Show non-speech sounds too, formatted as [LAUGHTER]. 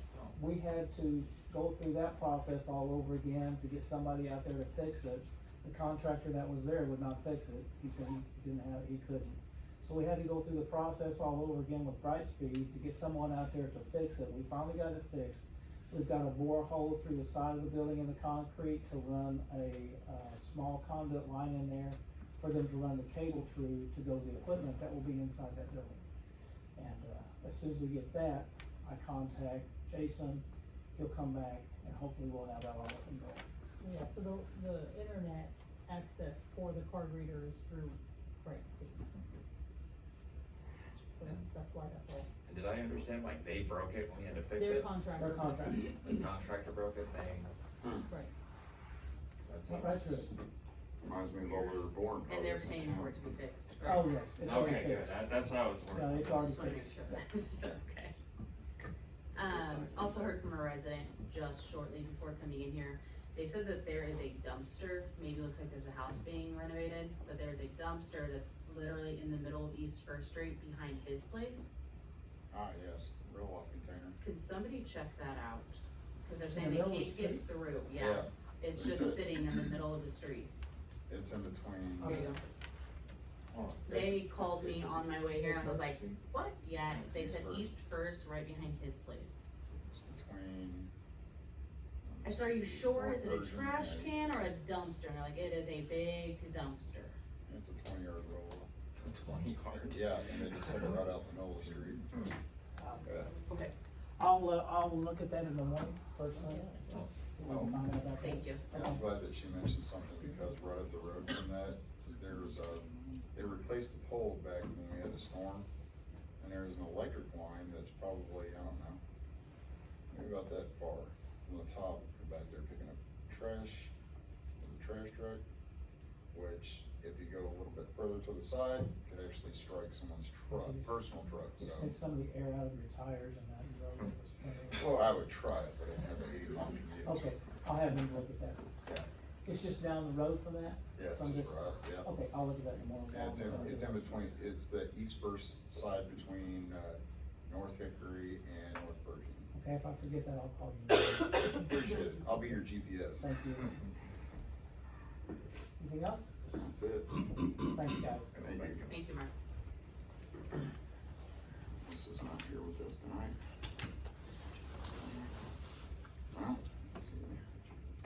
we had to go through that process all over again to get somebody out there to fix it. The contractor that was there would not fix it, he said he didn't have, he couldn't. So we had to go through the process all over again with Brightspeed to get someone out there to fix it, we finally got it fixed. We've got a borehole through the side of the building in the concrete to run a, uh, small conduit line in there for them to run the cable through to go to the equipment that will be inside that building. And, uh, as soon as we get that, I contact Jason, he'll come back, and hopefully we'll have that all up and going. yeah, so the, the internet access for the card reader is through Brightspeed. So that's, that's why that's all, And did I understand, like, they broke it, we had to fix their it, contract. Their contract, the contractor broke it, they, Right, that went right through seems. it. Reminds me of when we were born. and probably, they're it's in paying town. for it to be fixed, right? Oh, yes, it's already Okay, good, fixed. that, that's what I was Yeah, wondering. it's already Just wanna make fixed. sure that's [LAUGHS] okay. Um, also heard from a resident just shortly before coming in here, they said that there is a dumpster, maybe looks like there's a house being renovated, but there's a dumpster that's literally in the middle of East First Street behind his place. Ah, yes, real off container. Could somebody check that out? Cause they're In saying the they middle of can't the get through, yeah, it's They just said- sitting in the middle of the street. It's in between. There you go. Oh, They called me on my way here, I was like, It's what? Yeah, they said First. East First, right behind his place. between. I said, are you sure? Is it a Version, trash yeah. can or a dumpster? And they're like, it is a big dumpster. It's a twenty yard roll. [LAUGHS] Twenty yards. Yeah, and they just took it right out the middle of the street. Hmm. Yeah. I'll, uh, I'll look at that in the morning, personally. We'll Oh. find out about that. Thank you. And I'm glad that she mentioned something because right up the road from that, there's a, it replaced the pole back when we had a storm. And there's an electric line that's probably, I don't know, maybe about that far from the top, You're back there picking up trash, with a trash truck. Which if you go a little bit further to the side, could actually strike someone's truck, personal truck, [LAUGHS] Just so. take some of the air out of your tires and that, you're over this point. Well, I would try it, but I'd have to eat long to Okay, get. I'll have him look at that. It's just down the road from that? Yeah, it's I'm just just- right, yeah. Okay, I'll look at that in the morning. And It's in, it's in between, it's the east first side between, uh, North Hickory and North Virgin. Okay, if I forget that, I'll call you. Appreciate it, I'll be your GPS. Thank [LAUGHS] you. Anything else? That's it. [CLEARS THROAT] Thanks, guys. Thank you. Thank you, Mark. This is not here with us tonight. Well, let's see.